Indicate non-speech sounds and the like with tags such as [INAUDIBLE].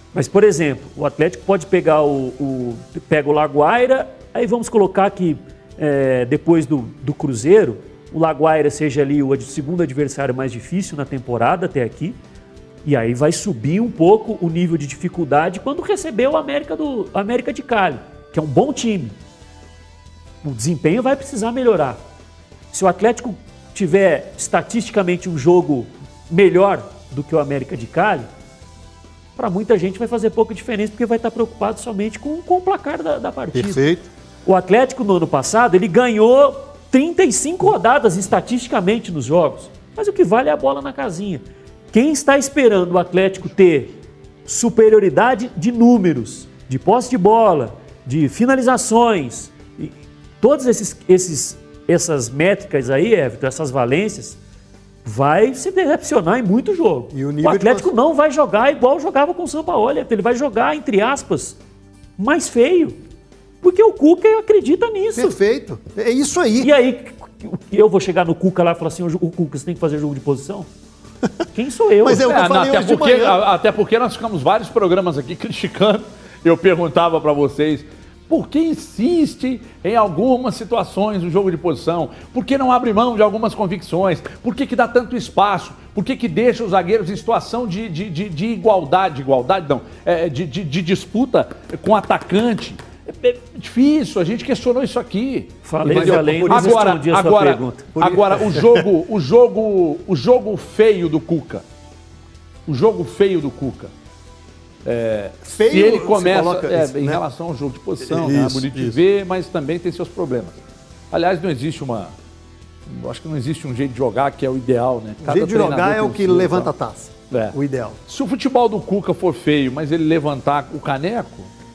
Mas, por exemplo, o Atlético pode pegar o, o pega o Laguaira, aí vamos colocar que é, depois do, do Cruzeiro, o Laguaira seja ali o segundo adversário mais difícil na temporada até aqui. E aí vai subir um pouco o nível de dificuldade quando receber o América, do, América de Cali, que é um bom time. O desempenho vai precisar melhorar. Se o Atlético tiver estatisticamente um jogo melhor do que o América de Cali, para muita gente vai fazer pouca diferença, porque vai estar preocupado somente com, com o placar da, da partida. Perfeito. O Atlético no ano passado, ele ganhou 35 rodadas estatisticamente nos jogos. Mas o que vale é a bola na casinha. Quem está esperando o Atlético ter superioridade de números, de posse de bola, de finalizações, todas esses, esses, essas métricas aí, Everton, essas valências, vai se decepcionar em muito jogo. o, o Atlético de... não vai jogar igual jogava com o São Paulo. Ele vai jogar, entre aspas, mais feio. Porque o Cuca acredita nisso. Perfeito. É isso aí. E aí, eu vou chegar no Cuca lá e falar assim, o Cuca, você tem que fazer jogo de posição? Quem sou eu? Mas é o que eu falei até, porque, até porque nós ficamos vários programas aqui [LAUGHS] criticando. Eu perguntava para vocês, por que insiste em algumas situações no jogo de posição? Por que não abre mão de algumas convicções? Por que, que dá tanto espaço? Por que, que deixa os zagueiros em situação de, de, de, de igualdade, igualdade não, é, de, de, de disputa com o atacante? É, é difícil, a gente questionou isso aqui. Falei, Entendeu? falei, agora, agora, agora o jogo, o jogo, o jogo feio do Cuca. O jogo feio do Cuca. É, feio, se ele começa é, isso, em né? relação ao jogo de posição, isso, né? bonito isso. de ver, mas também tem seus problemas. Aliás, não existe uma, acho que não existe um jeito de jogar que é o ideal, né? Cada o jeito de jogar é o que levanta a taça. É. O ideal. Se o futebol do Cuca for feio, mas ele levantar o caneco,